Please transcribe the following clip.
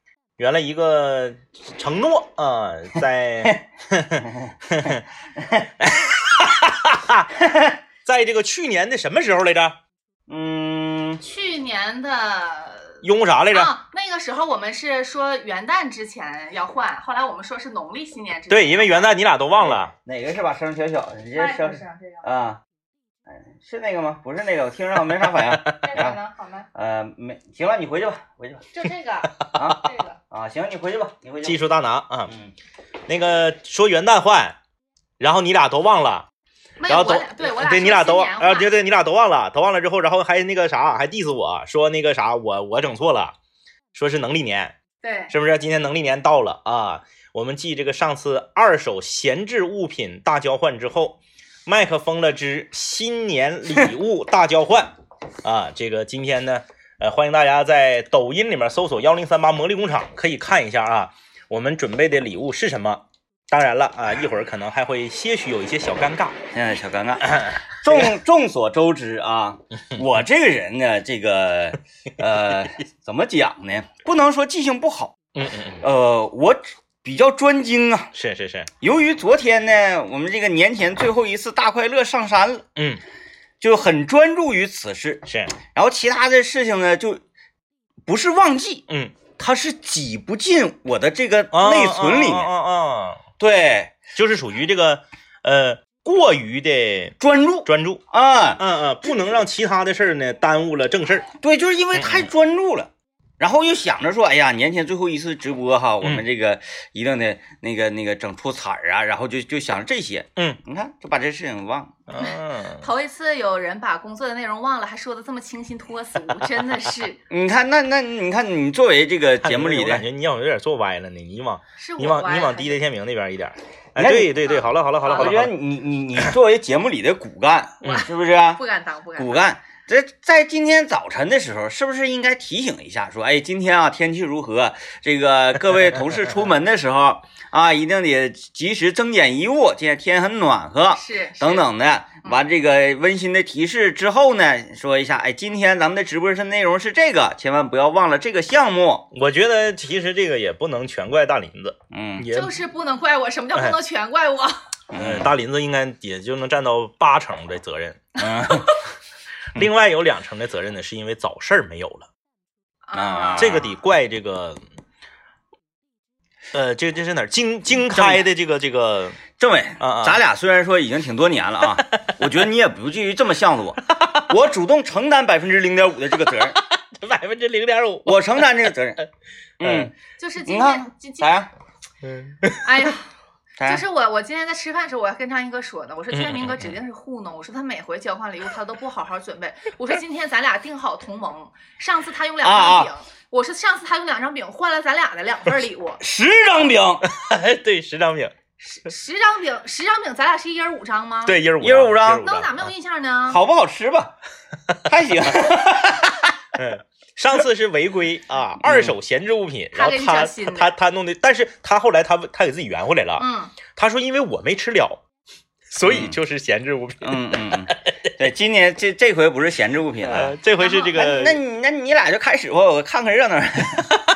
圆了一个承诺啊、 在在这个去年的什么时候来着？嗯，去年的啊，拥啥来着？那个时候我们是说元旦之前要换，后来我们说是农历新年之前。对，因为元旦你俩都忘了。哪个是把声小小的？你这哎声不是啊这个啊，嗯，是那个吗？不是那个，我听着好像没啥反 应。这个呢？好啊吗？呃，没，行了，你回去吧，回去吧。就这个啊，这个啊，行，你回去吧，你回去吧。技术大拿啊，嗯，那个说元旦换，然后你俩都忘了。没有。然后我都俩对我俩对说你俩新都年啊，话对对，你俩都忘了，都忘了之后，然后还那个啥，还 diss 我说那个啥，我我整错了，说是农历年，对是不是？今天农历年到了啊，我们继这个上次二手闲置物品大交换之后，麦克风了之新年礼物大交换啊，这个今天呢，呃，欢迎大家在抖音里面搜索幺零三八魔力工厂，可以看一下啊，我们准备的礼物是什么。当然了啊，一会儿可能还会些许有一些小尴尬。现在哎小尴尬。 众众所周知啊， 我这个人呢，这个 呃，怎么讲呢？不能说记性不好，嗯嗯嗯，呃，我比较专精啊。是是是，由于昨天呢，我们这个年前最后一次大快乐上山了，嗯。啊就很专注于此事，是，然后其他的事情呢，就不是忘记，嗯，它是挤不进我的这个内存里啊面。啊啊啊对，就是属于这个呃过于的专注专注，啊，嗯嗯，不能让其他的事儿呢耽误了正事儿，对，就是因为嗯太专注了。然后又想着说，哎呀，年前最后一次直播哈，我嗯们这个一定得那个那个整出彩儿啊，然后就就想着这些，嗯，你看就把这事情忘了。嗯，头一次有人把工作的内容忘了，还说的这么清新脱俗，真的是你看那那你看你作为这个节目里我感的，觉你好像有点做歪了呢，你往是你我往歪你往还地是雷天明那边一点儿，哎，那你对对对，好了好了好了好我了觉好得了，你你你作为节目里的骨干嗯，是不是啊？不敢当不敢骨当。干，这在今天早晨的时候，是不是应该提醒一下，说，哎，今天啊天气如何？这 个各位同事出门的时候啊，一定得及时增减衣物，今天天很暖和，是是等等的。嗯完这个温馨的提示之后呢，说一下，哎，今天咱们的直播是内容是这个，千万不要忘了这个项目。我觉得其实这个也不能全怪大林子，嗯也就是不能怪我，什么叫不哎能全怪我？嗯嗯大林子应该也就能占到八成的责任，嗯，另外有两成的责任呢是因为早事儿没有了。啊这个得怪这个，呃，这这是哪儿？经经开的这个这个，政委 啊啊，咱俩虽然说已经挺多年了啊，我觉得你也不至于这么向着我，我主动承担百分之零点五的这个责任。百分之零点五。 我承担这个责任。嗯 嗯，就是今你看天今今咋样？嗯哎呀。咋就样？是我，我今天在吃饭的时候，我还跟张一哥说呢，我说嗯天明哥指定是糊弄，我说他每回交换礼物他都不好好 准备，我说今天咱俩定好同盟，上次他用两啊啊，张饼，我说上次他用两张饼换了咱俩的两份礼 物十张饼，嗯哎，对，十张饼，十十张饼，十张饼咱俩是一人五张吗？，对，一人五一人五张那我咋没有啊印象呢？好不好吃吧？还 行。嗯，上次是违规嗯啊，二手闲置物品，然他后给你他讲新的他他弄的，但是他后来他他给自己圆回来了，嗯，他说因为我没吃了，所以嗯就是闲置物品。嗯嗯嗯，对，今年这这回不是闲置物品呃，了。这回是这哎个那你那你俩就开始吧，我看看热闹。